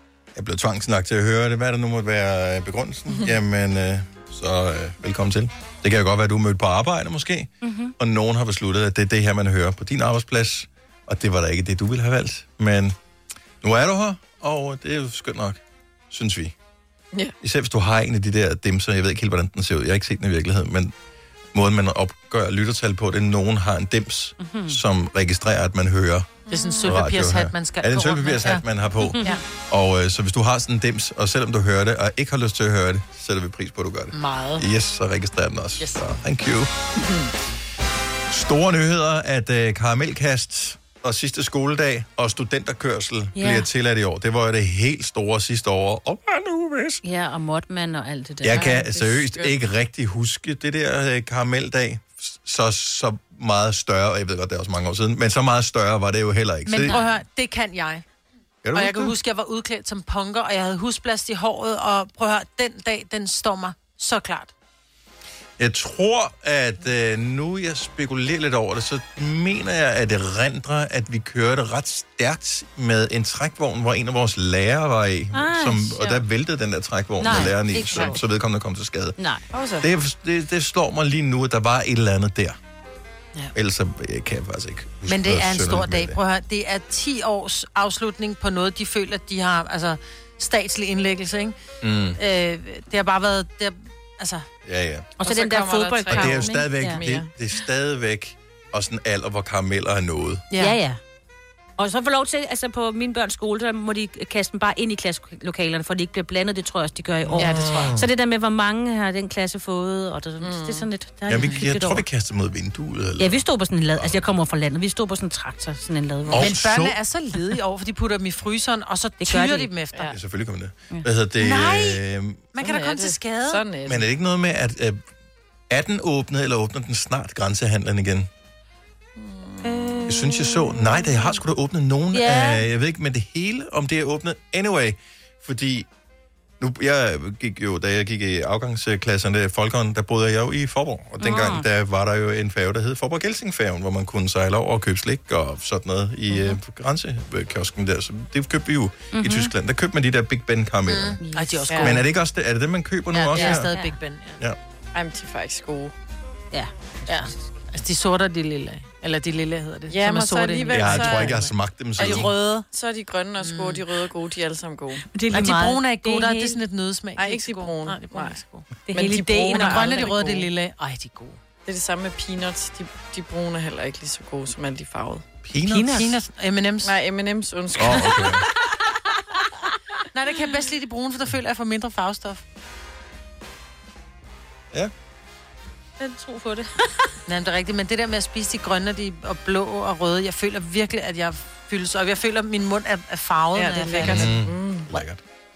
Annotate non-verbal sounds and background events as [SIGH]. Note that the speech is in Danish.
er blevet tvangsnagt til at høre det. Hvad er det nu måtte være øh, begrundelsen? [LAUGHS] Jamen, øh, så øh, velkommen til. Det kan jo godt være, at du er mødt på arbejde måske, Mm-hmm. og nogen har besluttet, at det er det her, man hører på din arbejdsplads, og det var da ikke det, du ville have valgt. Men nu er du her, og det er jo skønt nok, synes vi. Ja. Især hvis du har en af de der dimser, jeg ved ikke helt, hvordan den ser ud, jeg har ikke set den i virkeligheden, men måden, man opgør lyttertal på, det er, at nogen har en dims, Mhm. mm-hmm. som registrerer, at man hører Det er sådan en radio sølvpapirshat, man skal Er det en sølvpapirshat, man har på? [LAUGHS] Ja. Og øh, så hvis du har sådan en dims, og selvom du hører det, og ikke har lyst til at høre det, sætter vi pris på, at du gør det. Meget. Yes, så registrerer den også. Yes. Så, thank you. [LAUGHS] Store nyheder, at øh, karamelkast og sidste skoledag og studenterkørsel Ja. bliver tilladt i år. Det var jo det helt store sidste år. Og hvad nu hvis? Ja, og Mortman og alt det der. Jeg kan er seriøst ikke rigtig huske det der øh, karameldag så, så meget større, og jeg ved godt, det er også mange år siden, men så meget større var det jo heller ikke. Men prøv at høre, det kan jeg. Kan du og jeg kan det? huske, at jeg var udklædt som punker, og jeg havde husblast i håret, og prøv at høre, den dag, den står mig så klart. Jeg tror, at øh, nu jeg spekulerer lidt over det, så mener jeg, at det rendrer, at vi kørte ret stærkt med en trækvogn, hvor en af vores lærere var i. Ah, som, og der væltede den der trækvogn Nej, med læreren i, så, så vedkommende kom til skade. Nej. Det, det, det slår mig lige nu, at der var et eller andet der. Ja. Ellers så øh, kan jeg faktisk ikke huske Men det noget er en stor dag. Prøv at høre, det er 10 års afslutning på noget, de føler, at de har, altså statslig indlæggelse, ikke? Mm. Øh, det har bare været, det har, altså... Ja, ja. Og så Og så den der der fodboldkamp. Og det er jo stadigvæk, Ja. det, det er stadigvæk også en alder, hvor karameller er nået. Ja. ja, ja. Og så får lov til, altså på min børns skole, der må de kaste dem bare ind i klasselokalerne, for de ikke bliver blandet. Det tror jeg også, de gør i år. Ja, det tror jeg. Så det der med, hvor mange har den klasse fået, og det, mm. det er sådan lidt... Der er Ja, vi, jeg hyggeligt tror, vi kaster mod vinduet. Eller? Ja, vi stod på sådan en lad. Altså, jeg kommer fra landet. Vi stod på sådan en traktor, sådan en. Og Men så- børnene er så ledige over, for de putter dem i fryseren, og så Det gør tyrer de. de dem efter. Ja, selvfølgelig kommer det. Hvad hedder det? Nej! øh, Man kan da komme det. til skade. Sådan er det. Men er det ikke noget med, at øh, er den åbnet, eller åbner den snart grænsehandlen igen? Øh. Jeg synes, jeg så... Nej, det har sgu da åbnet nogen Ja. af... Jeg ved ikke med det hele, om det er åbnet. Anyway, fordi... Nu, jeg gik jo, da jeg gik i afgangsklasserne af Folkehånd, der boede jeg jo i Forborg. Og dengang, Ah. der var der jo en færge, der hed Forborg Gelsingfærgen, hvor man kunne sejle over og købe slik og sådan noget i Mhm. uh, grænsekiosken der. Så det købte vi jo mm-hmm. Mhm. i Tyskland. Der købte man de der Big Ben karameller. Mm. Ej, de er også Ja. gode. Men er det ikke også det, er det, det man køber nu Ja, også det er her? stadig Big Ben. Ja. Ja. Ej, men de er faktisk gode. Ja. ja. Altså, de sorte og de lille. Eller de lille hedder det. Ja, som men er så sorte alligevel- inde i. Jeg så- tror ikke, jeg har smagt dem Og selv. de røde. Så er de grønne og gode, de røde er gode, de er alle sammen gode. Det er lige de brune er ikke gode. Det Der er er det helt- sådan et nødsmag. Nej, De er ikke de så brune. Nej, de brune er ikke så gode. Det Men er hele de. Men brune de grønne, er de røde, gode. lille. Ej, de er gode. Det er det samme med peanuts. De, de brune er heller ikke lige så gode som alle de farvede. Peanuts? Peanuts. M&M's. Nej, M&M's, undskyld. Oh, okay. [LAUGHS] Nej, det kan jeg bedst lide de brune, for der føler jeg for mindre farvestof. Ja. Den tro på det. [LAUGHS] Nej, det er rigtigt, men det der med at spise de grønne de, og blå og røde, jeg føler virkelig, at jeg fyldes op. Jeg føler, at min mund er, er farvet. Ja, det er jeg lækkert. færdig. Mm. Lækkert.